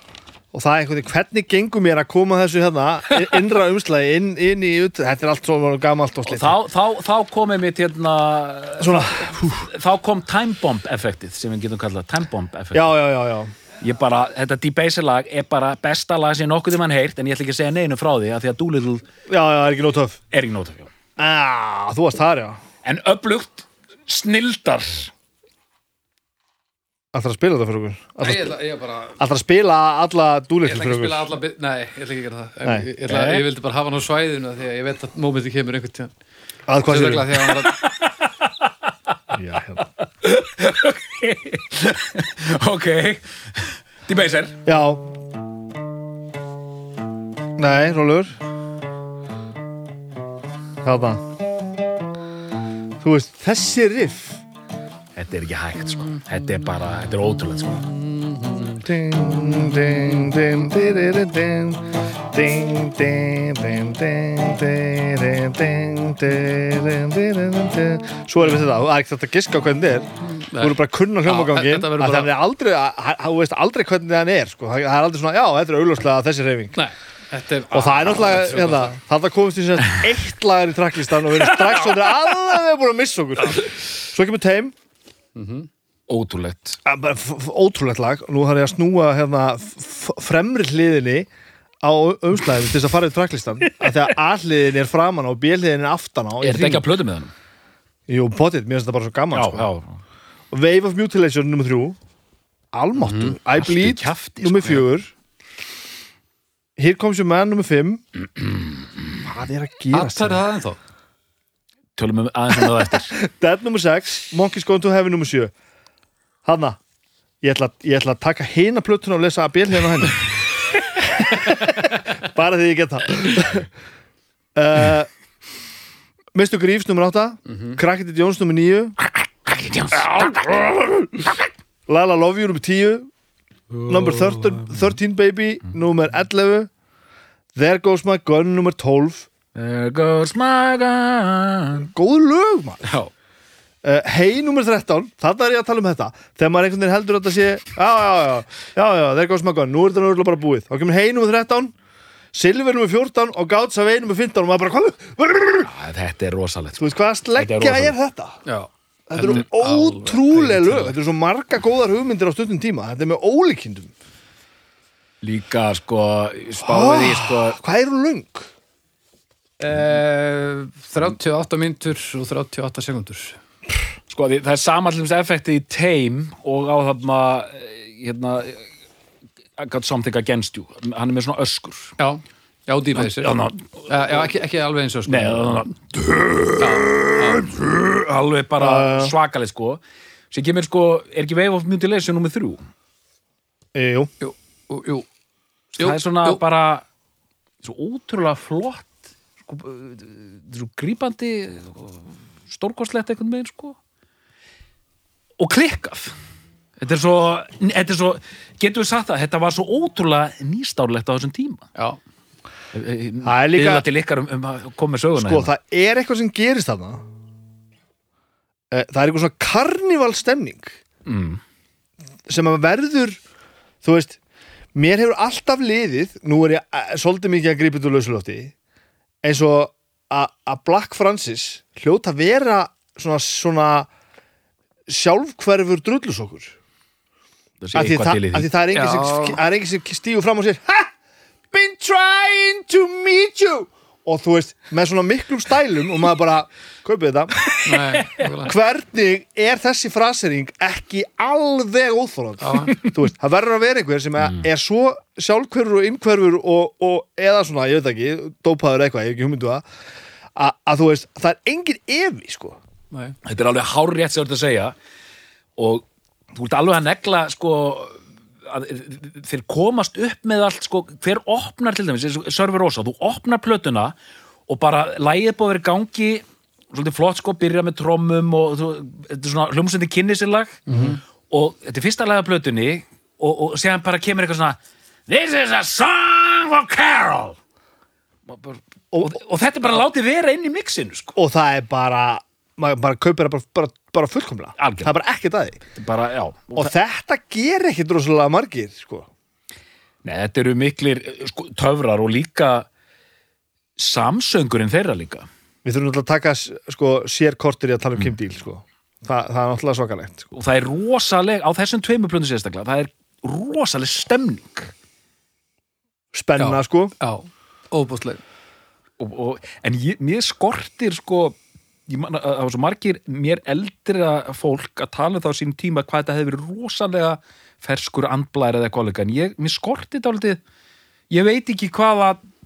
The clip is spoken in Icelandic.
og það er einhvern veginn, hvernig gengur mér að koma þessu hérna, innra umslagi inn, inn í, ut- þetta er allt svona gamalt og og slitt þá, þá, þá komið mitt hérna svona, þá kom timebomb effektið sem við getum kallað timebomb já, effektið já, já, já ég bara, þetta Debaser lag er bara besta lag sem nokkuð um hann heyrt en ég ætla ekki að segja neinu frá því að því að Doolittle já, já, það er ekki nóg töf er ekki nótafjó ah, þú varst þar, já, en öflugt snildar alltaf að spila þetta fyrir okkur Nei, alltaf, ég ætla, ég bara alltaf að spila alla Ég dúlitlu ætla ekki fyrir að okkur spila alla bit, nei, ég ætla ekki að gera það Nei. ég, ég, ætla, Nei. ég vildi bara hafa hann á svæðinu því að ég veit að mómenti kemur einhvern tíðan að hvað sér Sérstaklega þegar hann var að, já, hérna. ok Debaser já nei, rólur þarna þú veist, þessi riff Þetta er ekki hægt, sko. Þetta er bara, þetta er ótrúlega, sko. Ding, ding, ding, di-di-di-ding. Ding, ding, ding, ding, di-di-ding, di-di-ding, di-di-ding. Svo erum við þetta, það er ekki þetta að giska á hvernig þetta er Þú eru bara að kunna Já, hljómagangin þetta verður að bara- Það er aldrei, að- að- þú veist aldrei hvernig hann er sko. Það það er aldrei svona, já, þetta er augljóslega þessi reyfing nei, þetta er Og það er náttúrulega, þetta hérna, þetta komist í sem sagt eitt lagar í tracklistan og við erum strax og alveg búin að missa okkur Svo kemur Tame, Ótrúlegt. Ja, Ah, bara f- f- ótrúlegt lag nú þarf ég að snúa hérna, f- f- fremri hliðinni á umslæðinu til þess að fara við tracklistan af því að A-hliðin er framan á og B-hliðin er aftan á í Er þetta hring. ekki að plötu með hann? Jú, potið, mér finnst þetta bara svo gaman sko. já. Wave of Mutilation nr. 3 Almáttu, I Bleed Mhm. kjafti, sko, nr. 4 Here Comes Your Man nr. 5 Hvað er að gera Allt er það ennþá Tölum við aðeins um það eftir. Dead nr. 6, Monkey's Going to Heaven nr. 7 Hanna ég ætla, ég ætla að taka hina plötuna og lesa að bjöldin hérna á henni bara því ég get það uh, Mr. Greaves nr. 8 mm -hmm. Cracket Jones nr. 9 Já. Lala Love You nr. 10 number 13, 13 baby nummer 11 There goes my gun nummer 12 There goes my gun góð lög maður Já, uh, Hey nummer 13, þarna er ég að tala um þetta þegar maður einhvern veginn heldur að þetta sé já já já, já já, there goes my gun nú er þetta náttúrulega bara búið, þá kemur hey nummer 13 Silver nummer 14 og Gáts af 1 nummer 15 og maður bara hvað Æ, þetta er rosalegt sko. þú veist hvað sleggja Þetta er er, rosalegt. þetta Já. þetta eru er alveg ótrúlega heiltala. lög þetta eru svo marga góðar hugmyndir á stundum tíma þetta er með ólíkindum Líka sko, spáði því sko Ah, hvað eru löng? Eh, 38 myndur og 38 sekundur Sko, því, það er sama allins effektið í Tame og á þarna eh, hérna I got something against you hann er með svona öskur Já, já, dýpa þessi Já, Já, ná. ekki, ekki alveg eins og sko Nei, þarna, alveg bara svakaleg sko sem kemur sko, er ekki Wave of Mutilation nummið þrjú E, jú, Jú, jú, jú það er svona jú. bara svo ótrúlega flott sko, eh, svo grípandi stórkostlegt einhvern veginn sko og klikkað þetta er svo, þetta er svo getur við sagt það, þetta var svo ótrúlega nýstárlegt á þessum tíma Já, það er líka Líka, til ykkar um, um að koma með söguna sko hérna. það er eitthvað sem gerist þarna Eh, það er eitthvað svona karnival stemning mm. sem að verður þú veist, mér hefur alltaf liðið, nú er ég eh, svolítið mikið að grípa út úr lausulótti eins og að að Black Francis hljóta að vera svona, svona sjálfhverfur drullusokkur það sé af því, eitthvað það, til í af því því það er engin sem, Já. það er engin sem stígur fram og sér Ha! Been trying to meet you Og þú veist, með svona miklum stælum Og maður bara, kaupið þetta nei, nákvæmlega. Hvernig er þessi frasering ekki alveg óþólandi? Þú veist, það verður að vera einhver sem Mm. er svo sjálfhverfur og innhverfur og, og eða svona, ég veit ekki, dópaður eitthvað, ég hef ekki hugmyndu að að að þú veist, það er engin evi, sko nei þetta er alveg hárrétt sem þú ert að segja og þú ert alveg að negla sko að, þeir komast upp með allt sko, hver opnar til dæmis, eins og Sörfi Rósa, þú opnar plötuna og bara lægið búið að vera í gangi svolítið flott sko, byrja með trommum og þú, þetta er svona hljómsveiti kynni sér lag og þetta er fyrsta lagið af plötunni og, og séðan bara kemur eitthvað svona This is a song of Carol og, bara- og, og þetta er bara látið vera inn í mixinu sko Og það er bara, maður bara kaupir það bara, bara, bara fullkomlega Algjörlega. Það er bara ekkert að því bara, já, og og þetta ger ekki drosalega margir sko. Nei, þetta eru miklir eh, sko, töfrar og líka samsöngurinn þeirra líka. við þurfum náttúrulega að taka s- sko, sér kortir í að tala um Kim Deal sko. Þa, það er náttúrulega svakalegt sko. Og það er rosaleg, á þessum tveimur plöndum sérstaklega, það er rosaleg stemning. spenna sko Já, óbústleg Og, og, en ég, mér skortir sko, ég man að að það var svo margir mér eldra fólk að tala um það á sínum tíma hvað þetta hefði verið rosalega ferskur andblær eða kollega. En ég, mér skortir dálítið, ég veit ekki hvaða